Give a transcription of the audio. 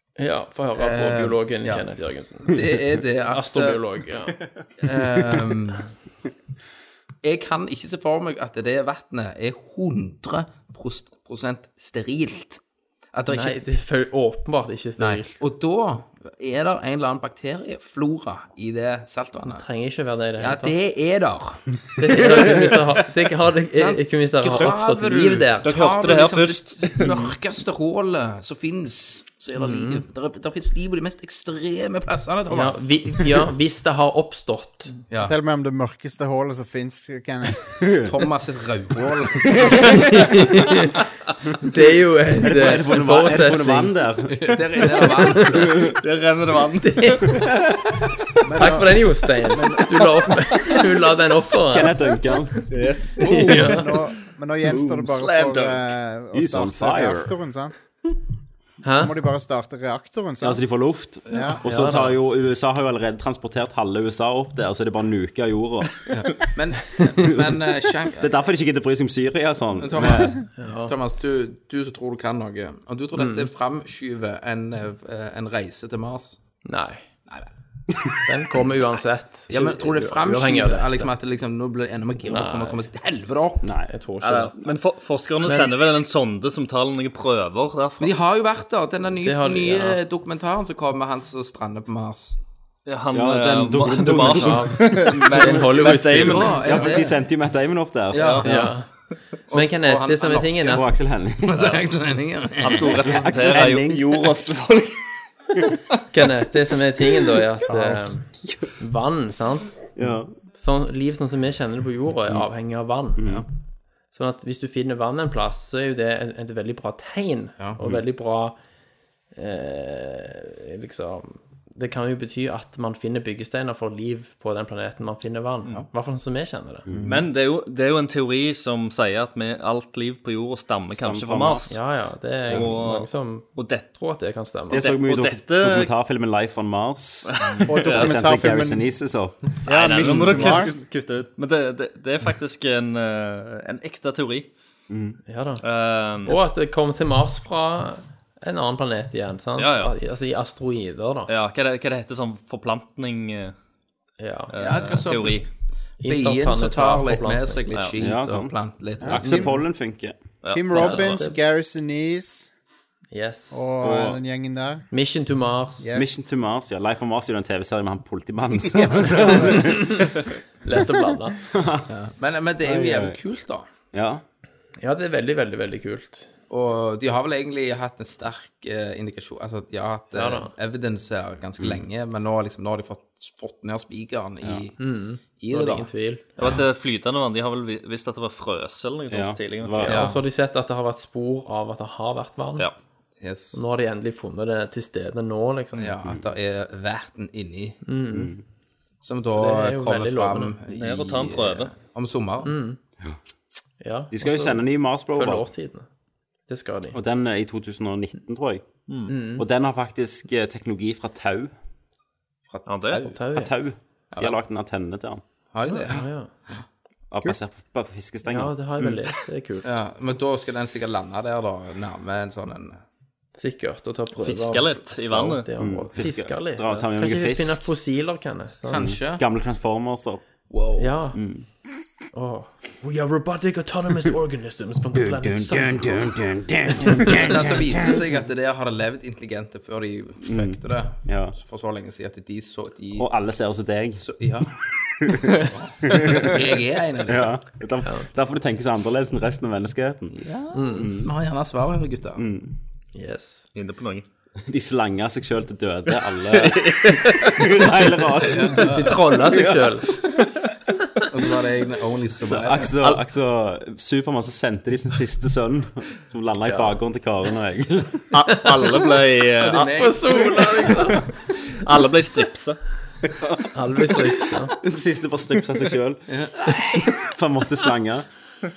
her. Ja, få høre på Eh, biologen ja. Kenneth Jørgensen. Det er det at eh, Astrobiolog. ja. ehm, eh, Jeg kan ikke se for meg at det vannet er 100 sterilt. At det Nei, ikke det er føl- åpenbart ikke sterilt. Og da er det en eller annen bakterieflora i det saltvannet. Trenger ikke være det i det Ja, hele tatt. det er der. Det er kun hvis det har- det er- har det er- Sant? er kun hvis det har oppstått Graver du, liv der. tar hørte du det her liksom først. Det mørkeste hullet som fins, så er det Mm. liv. Der, er- der fins liv på de mest ekstreme plassene, Ja, Thomas. vi, ja, hvis det har oppstått. Ja. Fortell meg om det mørkeste hullet som fins. Er Thomas sitt rødhål. Det er jo en, Er det funnet vann- er det funnet vann der? Der inne er det vann. Der renner det vann. Takk for den, Jostein. Du la, opp, du la den opp for Kenneth Duncan. Oh. nå, men nå gjenstår det bare Slam for eh, å He's on starte fire. reaktoren, sant? Hæ? Nå må de bare starte reaktoren, Ja, så sant? Altså, de får luft. Og så tar jo USA har jo allerede transportert halve USA opp der, så det er bare nuker av jorda. Men, men eh, Shank, Det er derfor de ikke gidder bry seg om Syria og sånn. Thomas, Thomas du, du som tror du kan noe, om du tror Mm. dette framskyver en, eh, en reise til Mars Nei. Den kommer uansett. Ja, men Tror du det Uavhengig av framskyver det. er liksom at det liksom, nå blir det enda mer gira på å komme- komme seg til helvete opp? Nei. Jeg tror ikke Ja, det. ja. Men for, forskerne sender vel en sonde som tar noen prøver derfra. Men de har jo vært der. Den der nye, Det har de, nye ja. dokumentaren som kom med han som strander på Mars. Ja, Han, Ja, eh, den duk- Ma- duk- Mars. Men Hollywood-film. Ja, Ja, er for det de det? sendte jo Matt Damon opp der. Ja. Ja. Men og Kenneth, han- det som han er tingen, Og er at Aksel Hennie. Så jeg som meninger. Han skulle Aksel representere jo- Henning. jordas folk. Kenneth, det som er tingen, da, er at eh, vann, sant Ja. sånn, Liv sånn som vi kjenner det på jorda, er avhengig av vann. Sånn at hvis du finner vann en plass, så er jo det et, et veldig bra tegn, og veldig bra eh, Liksom Det kan jo bety at man finner byggesteiner for liv på den planeten man finner vann. I hvert fall sånn som vi kjenner det. Men det er, jo, det er jo en teori som sier at vi, alt liv på jorda stammer kanskje fra fra Mars. Ja, ja, det er jo Og- mange som Og dette tror at det kan stemme. Det så vi i og dok dette- dokumentarfilmen Life on Mars. Og Der sendte Gary dokumentarfilmen Sinise opp. Nei, nei, nå må Mission du kutte- Mars. kutte ut. Men det, det, det er faktisk en, eh, en ekte teori. Ja da. Um, Og at det kom til Mars fra en annen planet igjen, sant? Ja, ja. Al- Altså i asteroider, da. ja, hva, er det, hva er det heter sånn eh, forplantning-teori? Ja. Eh. Ja, hva så- Bien som tar litt med seg litt skit Ja, og sant. plant litt. Aksel Pollen funker. Tim Robbins, Gary Sinise Yes. og eh, den gjengen der. Mission to Mars. Mission to Mars, ja. Life on Mars er jo en TV-serie med han politimannen. så- Lett å blande. Men, men det er jo jævlig kult, da. Ja. Ja, det er veldig, veldig, veldig kult. Og de har vel egentlig hatt en sterk eh, indikasjon Altså de har hatt eh, evidence her Mm. ganske lenge, men nå, liksom, nå har de fått, fått ned spikeren i, Mm. i Det det, Mm. er da. ingen tvil. Det var et flytende vann. De har vel vi- visst at det var frøse eller noe sånt ja. tidligere. Det var, Ja. Og så har de sett at det har vært spor av at det har vært vann. Ja. Yes. Nå har de endelig funnet det til stede nå, liksom. Ja, at det er verten inni. Mm. Som da Mm. det er jo kommer veldig fram lovende. i, eh, Ned og ta en prøve. om Mm. sommeren. Ja, De skal jo og så sende en ny Mars Følge Rover, årstidene. Det skal de. og den er i 2019, tror jeg. Mm. Mm. Og den har faktisk eh, teknologi fra tau. Fra, Ja, det. Tau, Fra ja. tau. De har lagd en antenne til den. Har de det? Ja, Ja, Basert på- på ja, fiskestenger. det har jeg vel lest. Det er kult. Ja, men da skal den sikkert lande der, da. Nærme en sånn en Sikkert. Og ta prøver. Fiske litt i vannet. Mm. Fiske- Fiske litt. dra og ta med Kanskje noe vi fisk. Mm. finner fossiler, Kenneth. Sånn. Kanskje. Gamle Transformers og Wow. Ja. Åh. We are robotic autonomous organisms from the planet Sun. Så altså, viser det seg at det der har det levd intelligente før de fuckte det Ja. for så lenge siden at de så de, Og alle ser også deg. så, Ja. jeg er en av dem. Ja. Derfor, derfor du tenker så annerledes enn resten av menneskeheten. Vi har gjerne svar her, gutter. Yes. Inne på noen. De slanger seg sjøl til døde, alle hele rasen. De trolla seg sjøl. Og så var det en only survivor. Akso, akso Supermann som sendte de sin siste sønn, som landa i bakgården til Karen og Egil. Alle ble, eh, Det er meg. alle ble stripsa. Alvis dripsa. Den siste for å stripse seg sjøl. For han måtte slange.